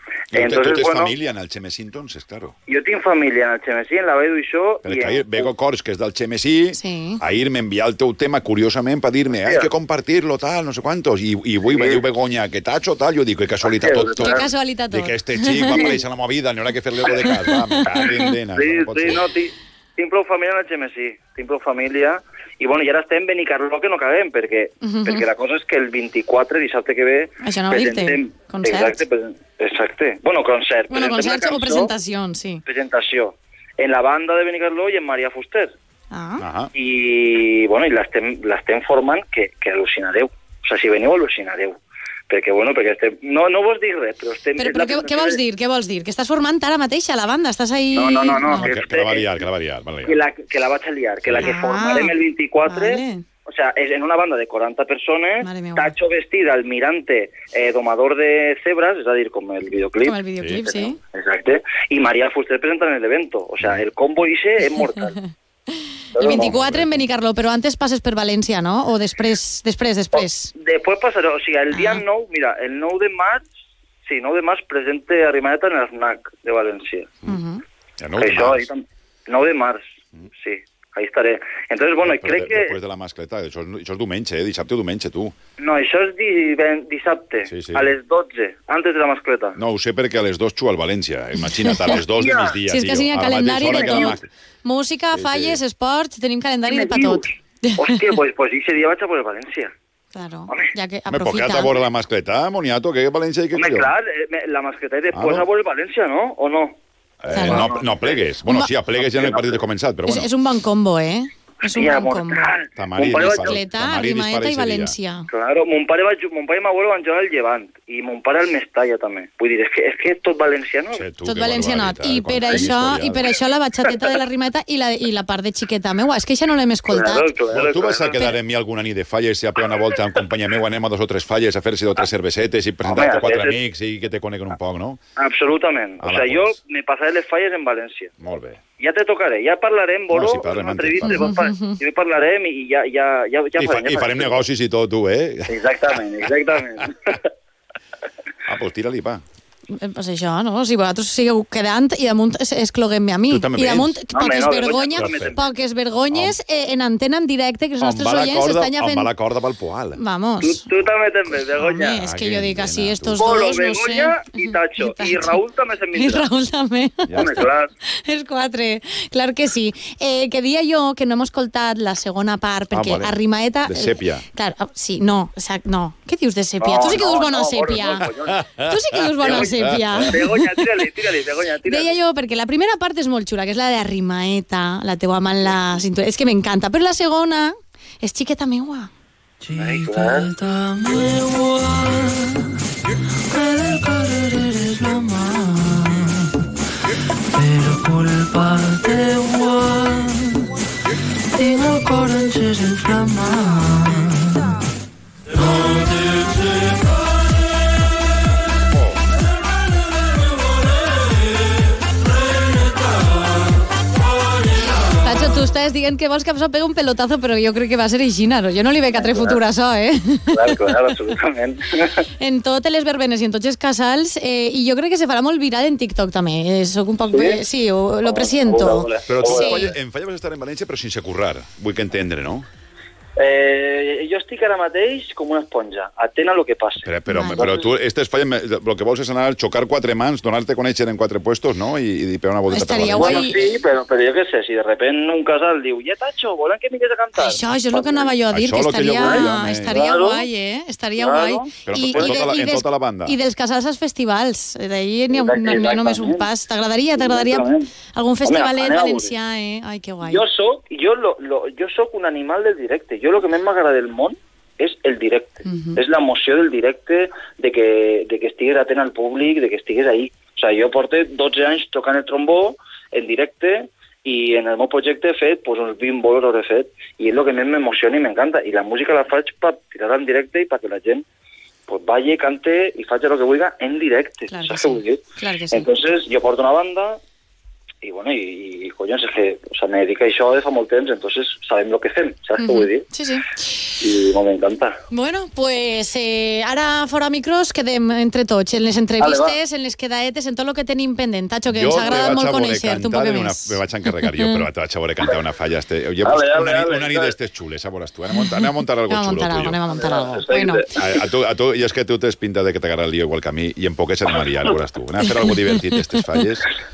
Tu te- tu Entonces, tens bueno, tota família en el Xemesí, entonces, claro. jo tinc família en el Xemesí, en la Vall d'Uixó... i eh, Perquè en- ahir Bego Cors, que és del Xemesí, Sí. ahir m'envià el teu tema, curiosament, per dir-me, hay Hòstia. que compartir-lo, tal, no sé quantos, i, i avui me Sí. diu Begoña, que tacho, tal, jo dic, que casualitat Hòstia, tot. que tot. Qué casualitat De tot. que este xic va aparèixer a la meva vida, n'hi haurà que fer-li algo de cas, va, me cago en dena. Sí, pot sí, ser. no, tinc, tinc prou família en el Gemesí, tinc prou família, i bueno, i ara estem Benicarló que no acabem, perquè, perquè la cosa és que el 24, dissabte que ve... Mhm. Això anava a dir-te, concert. Exacte, presen- exacte. Bueno, concert. Bueno, presentem la concierto o cançó, presentación, sí. Presentació. En la banda de Benicarló i en Maria Fuster. Ah, Ahà. I, bueno, i l'estem l'estem formant que, que al·lucinareu. O sigui, si veniu, al·lucinareu. Perquè, bueno, perquè estem... No, no vols dir res, però estem... Però, és la però què, què vols dir? Què vols dir? Que estàs formant ara mateix a la banda? Estàs ahí... No, no, no, no. No, que, que la va liar, que la va liar. Va liar. que la, que la vaig a liar, que la que Ah, formarem el 24, vale. o sea, és en una banda de 40 persones, Madre mía, guau. Tacho vestit almirante, eh, domador de cebras, és a dir, com el videoclip. Com el videoclip, sí. sí. Exacte. I María Fuster presenta en el evento. O sea, el combo ese és mortal. El 24 en Benicarló, però antes passes per València, no? O després, després, després. Després passarà, o sigui, el dia Ah. 9, mira, el 9 de maig, sí, 9 de maig presente Arrimadeta en el FNAC de València. Ujú. Ja No no, de Això, març. ahí tam- 9 de març, sí, ahí estaré. Entonces, bueno, Però crec de- que... Després de la mascleta, això, és- això és diumenge, eh? dissabte o diumenge, tu. No, això és diven- dissabte, Sí, sí. a les 12, antes de la mascleta. No, ho sé perquè a les dues xua al València. eh, Imagina't, a les dues de migdia, Si és que tio. sí, A el la calendari mateixa de hora que la tot. mas- Música, sí. falles, esports, tenim calendari Què de me pa tot. dius? Hòstia, doncs pues, pues, ese dia vaig a per València. Claro, Home, ja que Home, poc aprofita. a vora la mascleta, Moniato, que València i que Home, collons. clar, eh, me- la mascleta és després Ah, no. ah, a per València, no? O no? Eh, no, no plegues. Bueno, Ma- sí, a plegues ja en el partit de començat, però És, bueno. és un bon combo, eh? És un Hòstia, bon mortal. combo. Tamari Mon pare va- dispara. Atleta, Tamari dispara Rimaeta i i Sevilla. València. Claro, mon pare, va, ju- mon pare i ma abuelo van jugar al Llevant, i mon pare al Mestalla també. Vull dir, és que, és que és tot valenciano. Che, tu, Tot que eh, valencianot. barbaritat, I quan per, t'he vist això, I odiada. per això la batxateta de la rimeta i la, i la part de xiqueta meua. És que això no l'hem escoltat. Però tu vas a quedar amb mi alguna nit de falles i a pegar una volta en companyia meva anem a dos o tres falles a fer-se dos o tres cervesetes i presentar-te Home, a quatre aquest és- amics i que te coneguen un poc, no? Absolutament. Ala, o sigui, jo pues. me passaré les falles en València. Molt bé. Ja te tocaré, ja parlarem, Boró, No, sí, no, parlem si antes, entrevista, parlem. jo hi parlarem i ja, ja, ja, ja I, fa, farem. I ja farem negocis i tot, tu, eh? Exactament, exactament. Ah, doncs tira-li, va. Eh, Pues això, no? Si vosaltres sigueu quedant i damunt es- escloguem-me a mi. Tu també I damunt vens. Home, poques, no, vergonya, vergonya, tu també. poques vergonyes eh, en antena en directe que els On nostres va la oients corda, estan ja on fent... va la corda pel poal. tu, Vamos. tu també te'n ves, Begoña. Home, és que jo Aquell dic així, nena, estos tu. Bolo, dos, no sé. eh, Begoña i Tacho. I Raül també se'n I vindrà. Raül també. Ja Home, està. clar. És quatre, clar que sí. Eh, que dia jo que no hem escoltat la segona part, perquè Ah, vale. a Rimaeta... De sèpia. Clar, ah, sí, no, exacte, no. Què dius de sèpia? No, tu sí que no, dius bona Ah, no, sèpia. bueno, no, collons. tu sí que dius bona sèpia. Begoña, tira-li, tira-li, Begoña, Deia tira-li. jo, perquè la primera part és molt xula, que és la de Rimaeta, la teua mà en la cintura. És que m'encanta. Però la segona és xiqueta meua. Ai, clar. Pero el color eres la más. Pero culpa de igual. Tengo el corazón se inflama. Tacho, tu, Vostès diguen que vols que això pega un pelotazo, però jo crec que va ser així, no? Jo no li veig altre futur a això, eh? Clar, clar, absolutament. En totes les verbenes i en tots els casals, eh, i jo crec que se farà molt viral en TikTok també. Eh, soc un poc... Sí? eh, sí ho, lo Hola, presiento. hola, hola. Però tu Sí. en, falla, en falla vas estar en València però sense currar, vull que entendre, no? Eh, jo estic ara mateix com una esponja, atent a lo que passi. Però, però, Vale. però tu, estes falles, el que vols és anar a xocar quatre mans, donar-te a conèixer en quatre puestos, no? I, i dir, per una volta Estaria per guai. València. Bueno, sí, però, però jo què sé, si de repent un casal diu ja tacho, volen que vinguis a cantar. Això, això és el que anava jo a dir, Això que lo que jo estaria, volia, home. estaria Claro. guai, eh? Estaria Claro. guai. Però en tota la- en tota la banda. I dels casals als festivals. D'ahir n'hi ha, Exacte, no, n'hi ha només un exactament. pas. T'agradaria, t'agradaria Exactament. algun festivalet anem a valencià, eh? Ai, que guai. Jo soc, jo, lo, lo, jo soc un animal del directe. Jo el que més m'agrada del món és el directe. És l'emoció del directe, de que, de que estiguis atent al públic, de que estiguis ahí. O sigui, jo porto 12 anys tocant el trombó en directe i en el meu projecte he fet doncs, uns 20 bolos hauré fet i és el que més m'emociona i m'encanta. I la música la faig per tirar en directe i perquè la gent pues valle, cante i faci el que vulgui en directe. Clar que saps sí, què vull dir? clar que sí. Entonces, jo porto una banda, i bueno, i, i collons, és que o sea, me dedico a això de fa molt temps, entonces sabem el que fem, saps què vull dir? Sí, sí. I bueno, m'encanta. Bueno, pues eh, ara fora micros quedem entre tots, en les entrevistes, Vale, en les quedaetes, en tot el que tenim pendent. Tacho, que Jo ens me ha agradat vaig molt a voler conèixer-te un cantar poc en més. una, me vaig encarregar jo, però te vaig a voler cantar una falla. Este, jo, Ale, ale, una, nit- ale, una nit ale. d'estes xules, a veure, tu, anem a muntar, anem a muntar Anem algo a xulo montar tuyo. algo, anem a montar algo. Estoy Bueno, de- A, a, tu, a tu, jo és que tu tens pinta de que t'agrada el lío igual que a mi i en poquet se't maria, ara veuràs tu. Anem a fer algo divertit d'estes falles.